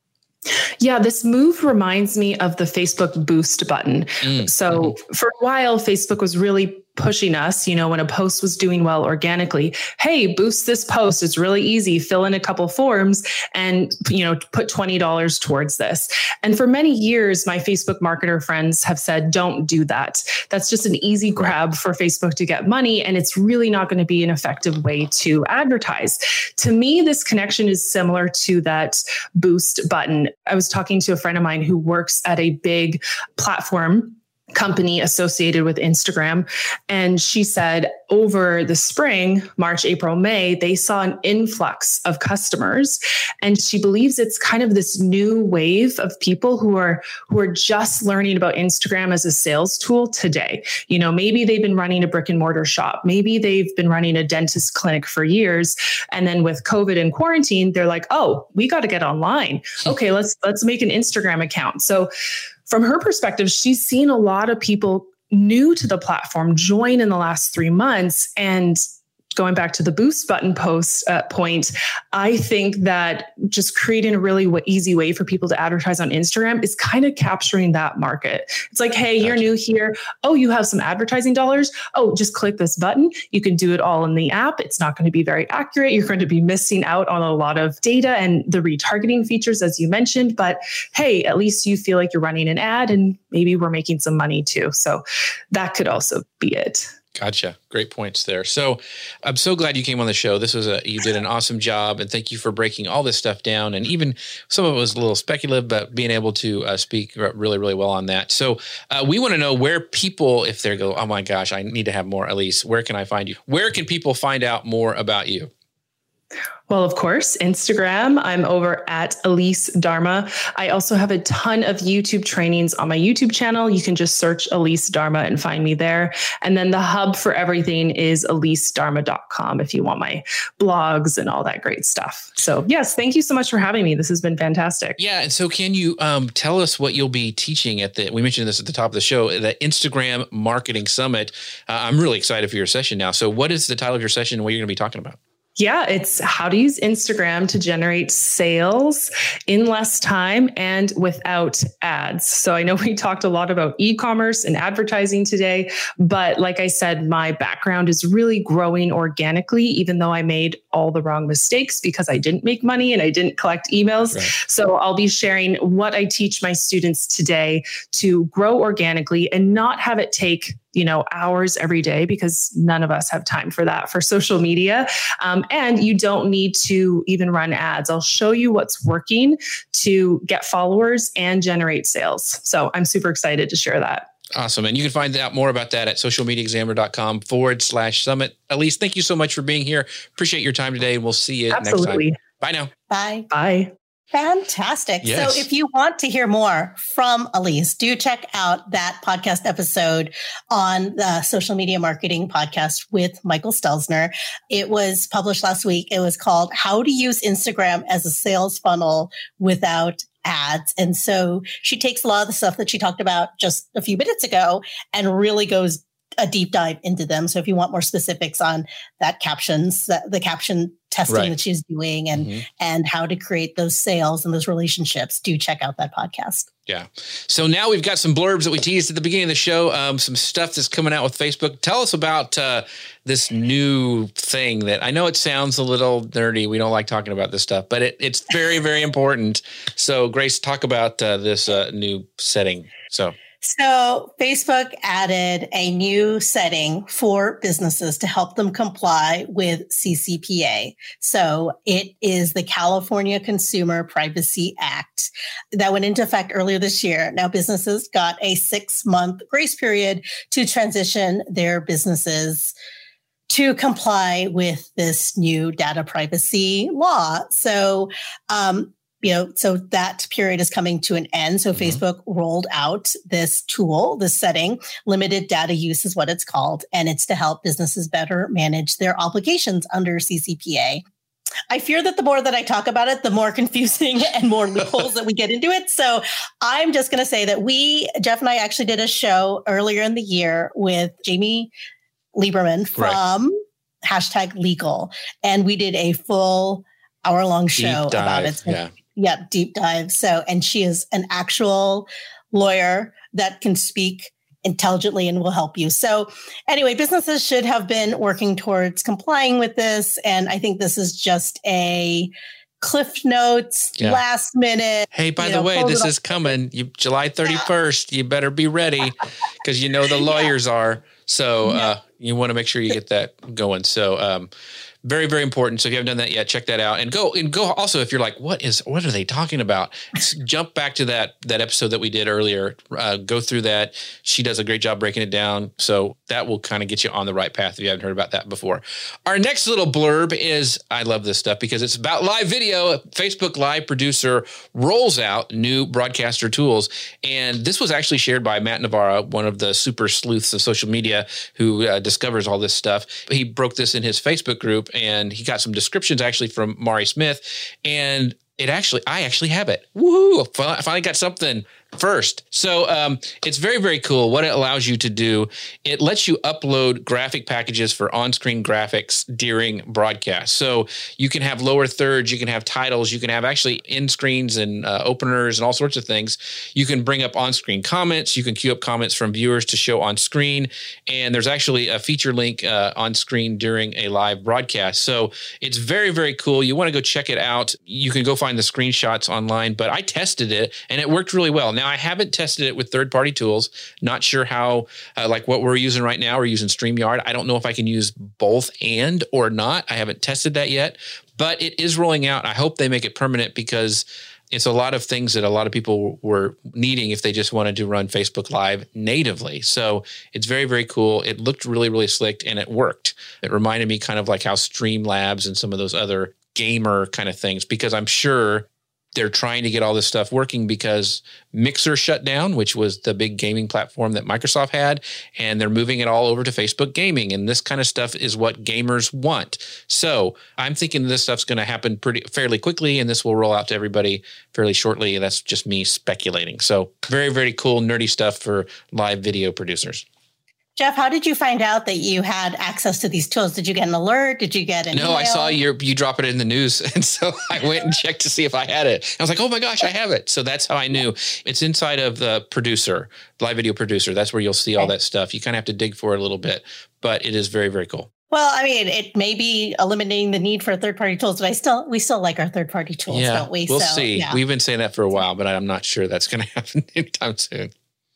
Yeah, this move reminds me of the Facebook boost button. Mm. So, for a while, Facebook was really pushing us, you know, when a post was doing well organically, hey, boost this post. It's really easy. Fill in a couple forms and, you know, put $20 towards this. And for many years, my Facebook marketer friends have said, don't do that. That's just an easy grab for Facebook to get money. And it's really not going to be an effective way to advertise. To me, this connection is similar to that boost button. I was talking to a friend of mine who works at a big platform company associated with Instagram. And she said over the spring, March, April, May, they saw an influx of customers. And she believes it's kind of this new wave of people who are who are just learning about Instagram as a sales tool today. You know, maybe they've been running a brick and mortar shop, maybe they've been running a dentist clinic for years. And then with COVID and quarantine, they're like, oh, we got to get online. Okay, let's let's make an Instagram account. So from her perspective, she's seen a lot of people new to the platform join in the last three months and going back to the boost button post uh, point, I think that just creating a really w- easy way for people to advertise on Instagram is kind of capturing that market. It's like, hey, gotcha. you're new here. Oh, you have some advertising dollars. Oh, just click this button. You can do it all in the app. It's not going to be very accurate. You're going to be missing out on a lot of data and the retargeting features, as you mentioned. But hey, at least you feel like you're running an ad and maybe we're making some money too. So that could also be it. Gotcha. Great points there. So I'm so glad you came on the show. This was a you did an awesome job, and thank you for breaking all this stuff down. And even some of it was a little speculative, but being able to uh, speak really, really well on that. So uh, we want to know where people, if they go, oh my gosh, I need to have more. Elise, where can I find you? Where can people find out more about you? Well, of course, Instagram. I'm over at Elise Darma. I also have a ton of YouTube trainings on my YouTube channel. You can just search Elise Darma and find me there. And then the hub for everything is elisedarma.com if you want my blogs and all that great stuff. So, yes, thank you so much for having me. This has been fantastic. Yeah. And so, can you um, tell us what you'll be teaching at the, we mentioned this at the top of the show, the Instagram Marketing Summit? Uh, I'm really excited for your session now. So, what is the title of your session and what are you're going to be talking about? Yeah, it's how to use Instagram to generate sales in less time and without ads. So I know we talked a lot about e commerce and advertising today, but like I said, my background is really growing organically, even though I made all the wrong mistakes because I didn't make money and I didn't collect emails. Right. So I'll be sharing what I teach my students today to grow organically and not have it take you know hours every day because none of us have time for that for social media um, and you don't need to even run ads i'll show you what's working to get followers and generate sales so i'm super excited to share that Awesome. And you can find out more about that at socialmediaexaminer.com forward slash summit. Elise, thank you so much for being here. Appreciate your time today, and we'll see you Absolutely. next time. Bye now. Bye. Bye. Fantastic. Yes. So if you want to hear more from Elise, do check out that podcast episode on the social media marketing podcast with Michael Stelzner. It was published last week. It was called How to Use Instagram as a Sales Funnel Without Ads. And so she takes a lot of the stuff that she talked about just a few minutes ago and really goes a deep dive into them. So if you want more specifics on that captions, the, the caption testing right. that she's doing and mm-hmm. and how to create those sales and those relationships, do check out that podcast. Yeah. So now we've got some blurbs that we teased at the beginning of the show, um, some stuff that's coming out with Facebook. Tell us about uh, this new thing that I know it sounds a little nerdy. We don't like talking about this stuff, but it, it's very, very important. So, Grace, talk about uh, this uh, new setting. So, so, Facebook added a new setting for businesses to help them comply with CCPA. So, it is the California Consumer Privacy Act that went into effect earlier this year. Now, businesses got a six month grace period to transition their businesses to comply with this new data privacy law. So, um, you know, so that period is coming to an end. So mm-hmm. Facebook rolled out this tool, this setting, limited data use is what it's called, and it's to help businesses better manage their obligations under CCPA. I fear that the more that I talk about it, the more confusing and more loopholes that we get into it. So I'm just going to say that we, Jeff and I actually did a show earlier in the year with Jamie Lieberman from right. hashtag legal. And we did a full hour long show about it. yeah. Yep, deep dive. So, and she is an actual lawyer that can speak intelligently and will help you. So, anyway, businesses should have been working towards complying with this. And I think this is just a cliff notes yeah. last minute. Hey, by the know, way, this is coming. You July 31st. You better be ready because you know the lawyers yeah. are. So yeah. uh, you want to make sure you get that going. So um, very very important. So if you haven't done that yet check that out. And go and go also if you're like what is what are they talking about? Jump back to that that episode that we did earlier. Uh, go through that. She does a great job breaking it down. So that will kind of get you on the right path if you haven't heard about that before. Our next little blurb is i love this stuff because it's about live video. Facebook live producer rolls out new broadcaster tools. And this was actually shared by matt navarra one of the super sleuths of social media who uh, discovers all this stuff. He broke this in his facebook group and he got some descriptions actually from Mari Smith, and it actually I actually have it. Woohoo! I finally got something first. So um, it's very, very cool. What it allows you to do, it lets you upload graphic packages for on-screen graphics during broadcast. So you can have lower thirds, you can have titles, you can have actually end screens and uh, openers and all sorts of things. You can bring up on-screen comments. You can queue up comments from viewers to show on screen. And there's actually a feature link uh, on screen during a live broadcast. So it's very, very cool. You want to go check it out. You can go find the screenshots online, but I tested it and it worked really well. Now I haven't tested it with third party tools. Not sure how, uh, like what we're using right now. We're using StreamYard. I don't know if I can use both and or not. I haven't tested that yet, but it is rolling out. I hope they make it permanent because it's a lot of things that a lot of people were needing if they just wanted to run Facebook Live natively. So it's very, very cool. It looked really, really slick and it worked. It reminded me kind of like how Streamlabs and some of those other gamer kind of things, because I'm sure they're trying to get all this stuff working because Mixer shut down, which was the big gaming platform that Microsoft had, and they're moving it all over to Facebook Gaming. And this kind of stuff is what gamers want. So I'm thinking this stuff's going to happen pretty fairly quickly, and this will roll out to everybody fairly shortly. That's just me speculating. So very, very cool, nerdy stuff for live video producers. Jeff, how did you find out that you had access to these tools? Did you get an alert? Did you get an No, email? I saw your you drop it in the news. And so I went and checked to see if I had it. I was like, oh my gosh, I have it. So that's how I knew. It's inside of the producer, live video producer. That's where you'll see all that stuff. You kind of have to dig for it a little bit, but it is very, very cool. Well, I mean, it may be eliminating the need for third party tools, but I still we still like our third party tools, yeah, don't we? We'll So, see. yeah. We've been saying that for a while, but I'm not sure that's going to happen anytime soon.